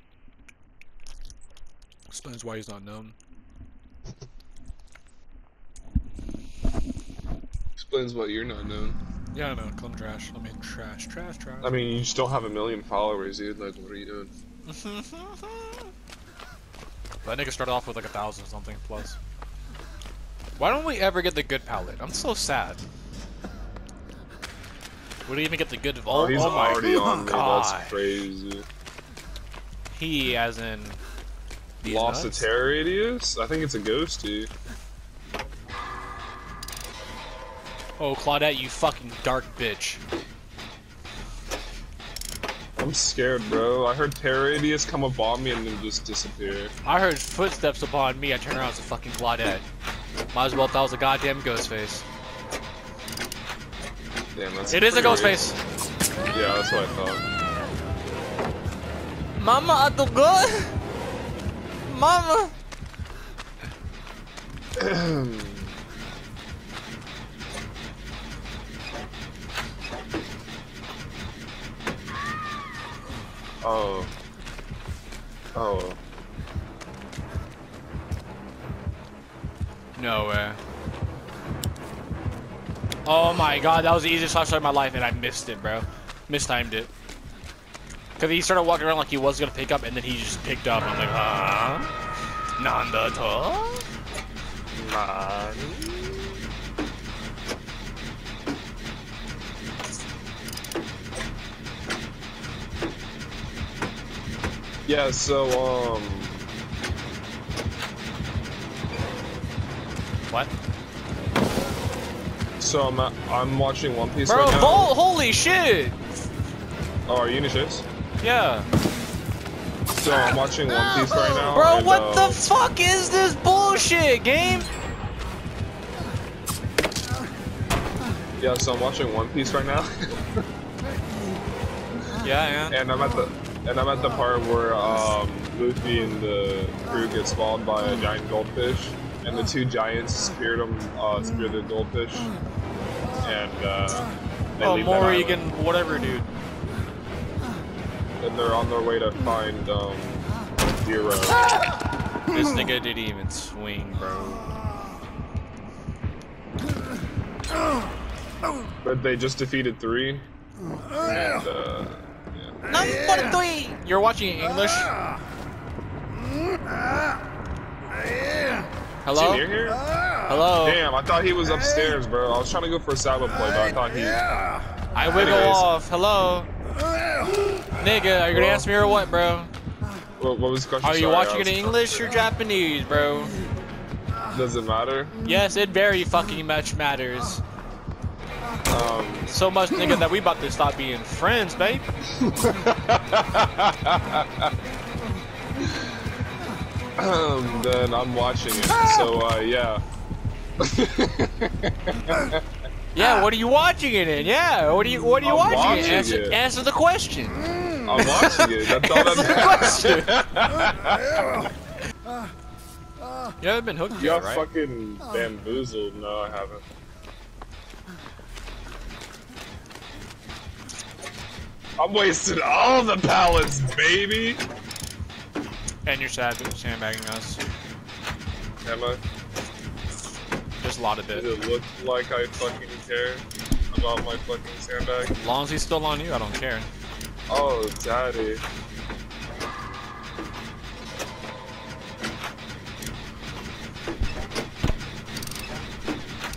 Explains why he's not known. Explains why you're not known. Yeah, I know. Call him trash. I mean, trash, trash, trash. I mean, you just don't have a million followers, dude. Like, what are you doing? that nigga started off with like a thousand something plus. Why don't we ever get the good palette? I'm so sad. We didn't even get the good. Oh, Oh, he's oh my already on me. God. That's crazy. He, as in. Lost nuts? a terror radius? I think it's a ghosty. Oh, Claudette, you fucking dark bitch. I'm scared, bro. I heard terror radius come up on me and then just disappear. I heard footsteps upon me. I turned around. It's a fucking Claudette. Might as well thought it was a goddamn ghost face. Damn, that's. It is a ghost face. Yeah, that's what I thought. Mama, ato good. Mama. oh. Oh. No way. Oh my god, that was the easiest flashlight of my life, and I missed it, bro. Mistimed it. Cause he started walking around like he was gonna pick up, and then he just picked up. I'm like, huh? Nanda to? Yeah, so, um. What? So I'm, I'm watching One Piece Bro, right holy shit! Oh, are you in the shits? Yeah. So I'm watching One Piece right now. Bro, and, what uh, the fuck is this bullshit, game? Yeah, so I'm watching One Piece right now, Yeah, yeah. and I'm at the and I'm at the part where um, Luffy and the crew get swallowed by a giant goldfish, and the two giants spear them, uh, spear the goldfish, and uh, they Oh, leave that island. Morrigan, whatever, dude. and they're on their way to find um, Zero. This nigga didn't even swing, bro. But they just defeated three. And, uh, yeah. Number three! You're watching in English? Hello? Is he near here? Hello? Damn, I thought he was upstairs, bro. I was trying to go for a cyber play, but I thought he. I wiggle Anyways. off. Hello? Nigga, are you gonna Well- ask me or what, bro? What, what was the question? Are you Sorry, watching I it in English or Japanese, bro? Does it matter? Yes, it very fucking much matters. Um, So much, nigga, that we about to stop being friends, babe. then I'm watching it. So, uh, yeah. Yeah, what are you watching it in? Yeah, what are you what are you I'm watching, watching it? Answer, it. answer the question. I'm watching it. That's all Answer the that question. you haven't been hooked You yet, got right? fucking bamboozled. No, I haven't. I'm wasting all the pallets, baby. And you're sad sandbagging us. Am I? Just a lot of Does it. it look like I fucking care about my fucking sandbag? As long as he's still on you, I don't care. Oh, daddy.